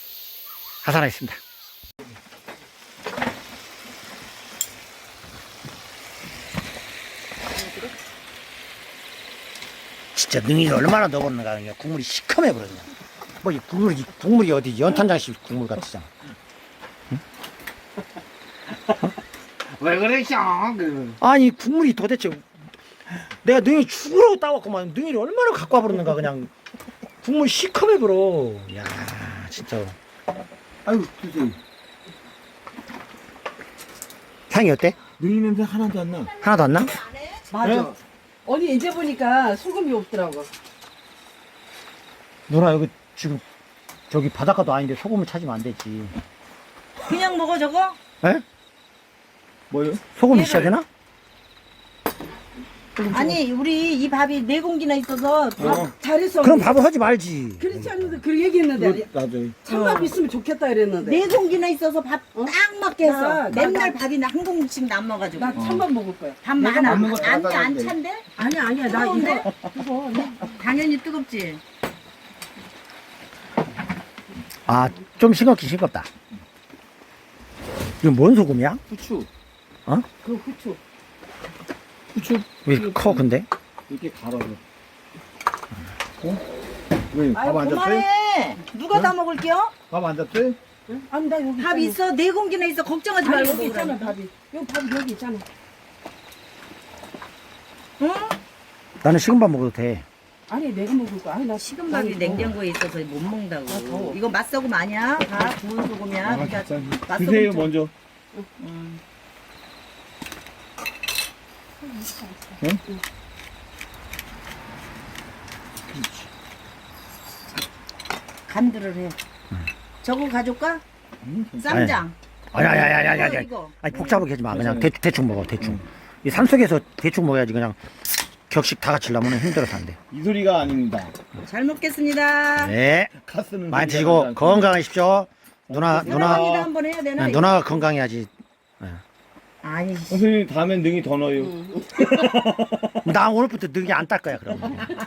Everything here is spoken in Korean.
하산하겠습니다. 진짜 능이 얼마나 그냥 국물이 시커매 버렸냐. 뭐 이 국물이 국물이 어디 연탄장식 국물 같잖아. 왜 샹? 그. 아니 국물이 도대체 내가 능이 죽으라고 따왔구만. 능이를 얼마나 갖고 와버렸는가, 그냥. 국물 시커매 불어. 야 진짜. 아유 드세요. 향이 어때? 능이 냄새 하나도 안 나. 하나도 안 나? 맞아. 네? 언니 이제 보니까 소금이 없더라고. 누나, 여기 지금, 저기 바닷가도 아닌데 소금을 찾으면 안 되지. 그냥 먹어 저거? 에? 뭐요? 소금이 얘를- 있어야 되나? 아니 우리 이 밥이 네 공기나 있어서 어. 잘했어. 그럼. 밥을 하지 말지. 그렇지 않는데 그 얘기했는데 나도. 찬밥 있으면 좋겠다 이랬는데. 네 공기나 있어서 밥 딱 맞게 했어. 나- 나- 맨날 나- 밥이 한 공기씩 남아가지고. 나 찬밥 먹을 거야. 밥 많아. 거다 안돼 안 따라하는데. 찬데? 아니야 아니야 나 뜨거운데? 이거 이거 당연히 뜨겁지. 아, 좀 싱겁긴 싱겁다. 이거 뭔 소금이야? 후추. 그 후추. 후추 왜 커, 근데? 이렇게 갈아서. 어? 왜? 아유 밥안 잡대? 그만해. 누가 다 먹을게요? 밥안 잡대? 아니 나 여기 밥 있어 네 공기나 있어 걱정하지 아니 말고 여기 있잖아 먹으라니까. 밥이. 여기 밥 여기 있잖아. 응? 나는 식은 밥 먹어도 돼. 아니 내가 먹을 거야. 아니 나 식은 밥이 아니, 냉장고에 있어서 못 먹는다고. 더워. 이거 맛소금 아니야? 다 구운 소금이야. 아, 그러니까. 맛소금 드세요 좀- 먼저. 음. 간들을 해. 저거 가져올까? 쌈장. 아니, 아니, 복잡하게 하지 마. 그냥 괜찮아요. 대, 대충 먹어, 대충. 이 산속에서 대충 먹어야지. 그냥 격식 다 같이려면 힘들어서 안 돼. 이 소리가 아닙니다. 잘 먹겠습니다. 네. 많이 드시고 건강하십시오. 누나, 누나, 사랑합니다 한번 해야 되나? 네, 이거? 누나가 건강해야지. 아니 선생님 다음엔 능이 더 넣어요. 나 오늘부터 능이 안 딸 거야, 그럼.